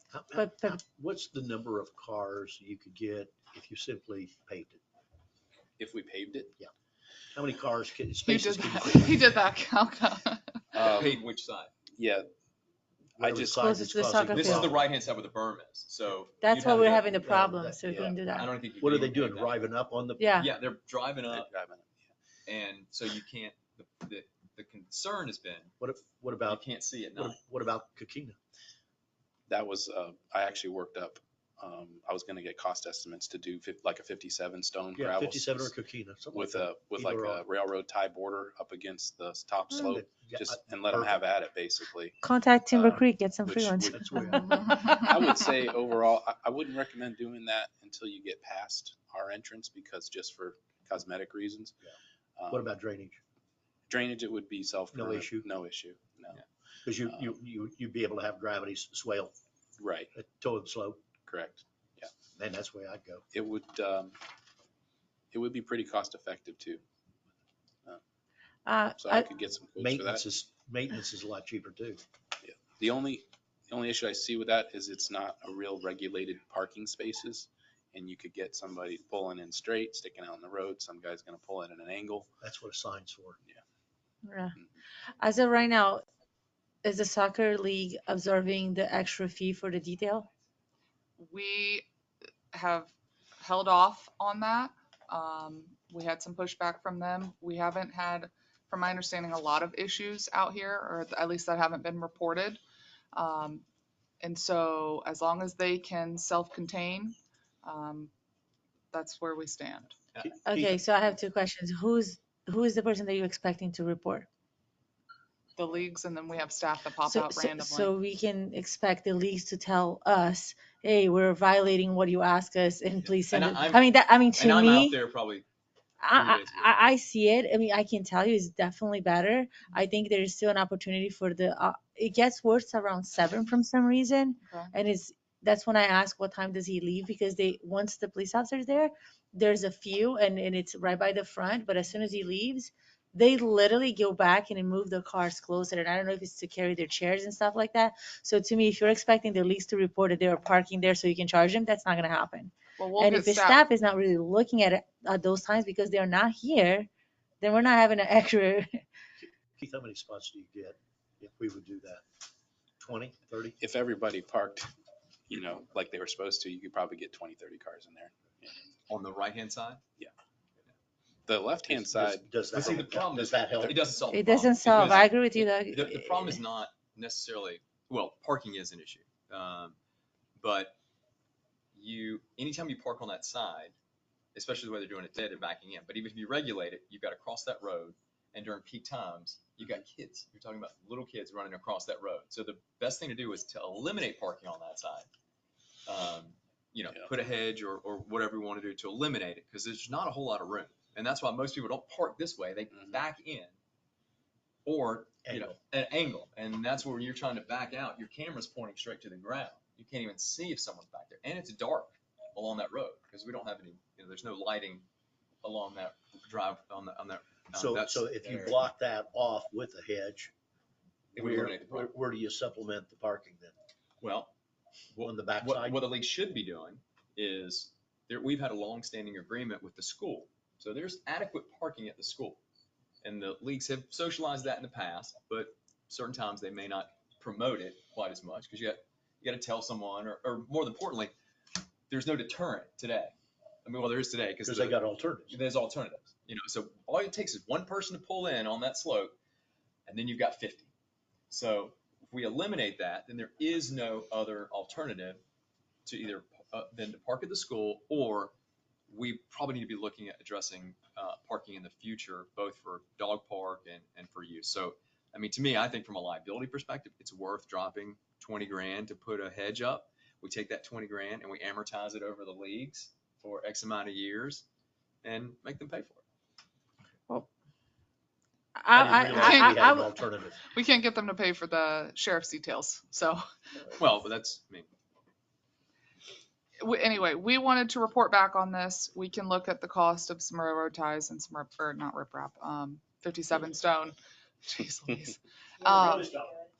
How- how- But the- how- What's the number of cars you could get if you simply paved it? if we paved it, How many cars can, He spaces did can you that, put? he did that calc. Um, paved which side? Yeah, I Whatever just- size Closest it's to the causing soccer This is the field. problem. right-hand side where the berm is, so. That's you'd why have we're to- having a yeah, problem, that- so we yeah. couldn't do I that. don't think. you What are could they even doing, uh, pave that. driving up on the? Yeah, Yeah, they're driving up I and so you can't, the, the, the concern has been, What, if- what you about, can't see at what night. if- what about Coquina? that was, uh, I actually worked up, um, I was gonna get cost estimates to do fif- like a fifty-seven stone Yeah, gravel. fifty-seven or s- Coquina, something like With that. a, with like either Mm, a railroad tie border up against the s- top Hmm. slope, Yeah, just, and let them have at it, basically. contact Timber uh, Creek, get some which free ones. would- That's where. I would say overall, I, I wouldn't recommend doing that until you get past our entrance because just for cosmetic reasons. Um, What about drainage? Drainage, it would be self. issue? No issue, no. Yeah. Because you, Uh, you, you, you'd be able to have gravity s- swale, Right, uh, toe and slope, correct. then that's where I'd go. It would, um, it would be pretty cost effective too. Uh, So I I, could get some quotes for that. Maintenance is, maintenance is a lot cheaper too. The only, the only issue I see with that is it's not a real regulated parking spaces. And you could get somebody pulling in straight, sticking out in the road. Some guy's gonna pull in at an angle. That's what a sign's for. yeah. as of right now, is the soccer league absorbing the extra fee for the detail? We have held off on that. Um, we had some pushback from them. We haven't had, from my understanding, a lot of issues out here, or at least that haven't been reported. Um, and so as long as they can self-contain, um, that's where we stand. Keith- Okay, so I have two questions. Who's, who is the person that you're expecting to report? The leagues, and then we have staff that pop So- out so- randomly. So we can expect the leagues to tell us, hey, we're violating what you ask us and please send And it. I- I'm- I mean, that, I mean, And to I'm out me, there probably I, days I, I- I see it. I mean, I can tell you it's definitely better. I think there is still an opportunity for the, uh, it gets worse around seven from some reason. Okay. And it's, that's when I ask what time does he leave? Because they, once the police officer is there, there's a few and, and it's right by the front, but as soon as he leaves, they literally go back and move the cars closer. And I don't know if it's to carry their chairs and stuff like that. So to me, if you're expecting the leagues to report that they are parking there so you can charge them, that's not gonna happen. Well, we'll And get if the staff. staff is not really looking at it at those times because they're not here, then we're not having an accurate. Keith, how many spots do you get if we would do that? Twenty, thirty? If everybody parked, you know, like they were supposed to, you could probably get 20, 30 cars in there. on the right-hand side. The left-hand Does- side, Does But that, see, the problem help? does is- that help? It doesn't solve. the It problem, doesn't solve. because I agree with you, Doug. The, the problem is not necessarily, well, parking is an issue. Um, but you, anytime you park on that side, especially the way they're doing it today, they're backing in. But even if you regulate it, you've got to cross that road. And during peak times, you've got kids. You're talking about little kids running across that road. So the best thing to do is to eliminate parking on that side. Um, you know, Yeah. put a hedge or, or whatever you want to do to eliminate it because there's not a whole lot of room. And that's why most people don't park this way. They Mhm. back in or you know, Angle. an angle, and that's where you're trying to back out. Your camera's pointing straight to the ground. You can't even see if someone's back there, and it's dark along that road because we don't have any. You know, there's no lighting along that drive on the on that. um, So, that's- so if you area. block that off with a hedge, It would where, eliminate the where, problem. where do you supplement the parking then? Well, Well, On the what, backside? what the league should be doing is there, we've had a long-standing agreement with the school. So there's adequate parking at the school. And the leagues have socialized that in the past, but certain times they may not promote it quite as much because you got, you got to tell someone or, or more importantly, there's no deterrent today. I mean, well, there is today because Because they got alternatives. there's alternatives, you know, so all it takes is one person to pull in on that slope and then you've got 50. So if we eliminate that, then there is no other alternative to either, uh, than to park at the school or we probably need to be looking at addressing, uh, parking in the future, both for dog park and, and for use. So, I mean, to me, I think from a liability perspective, it's worth dropping 20 grand to put a hedge up. We take that 20 grand and we amortize it over the leagues for X amount of years and make them pay for it. I, I I, didn't realize we I, had I, an would- alternative. We can't get them to pay for the sheriff's details, so. Well, but that's, I mean, we- anyway, we wanted to report back on this. We can look at the cost of some railroad ties and some, rip- or not riprap, um, fifty-seven stone. Jeez Louise. Um,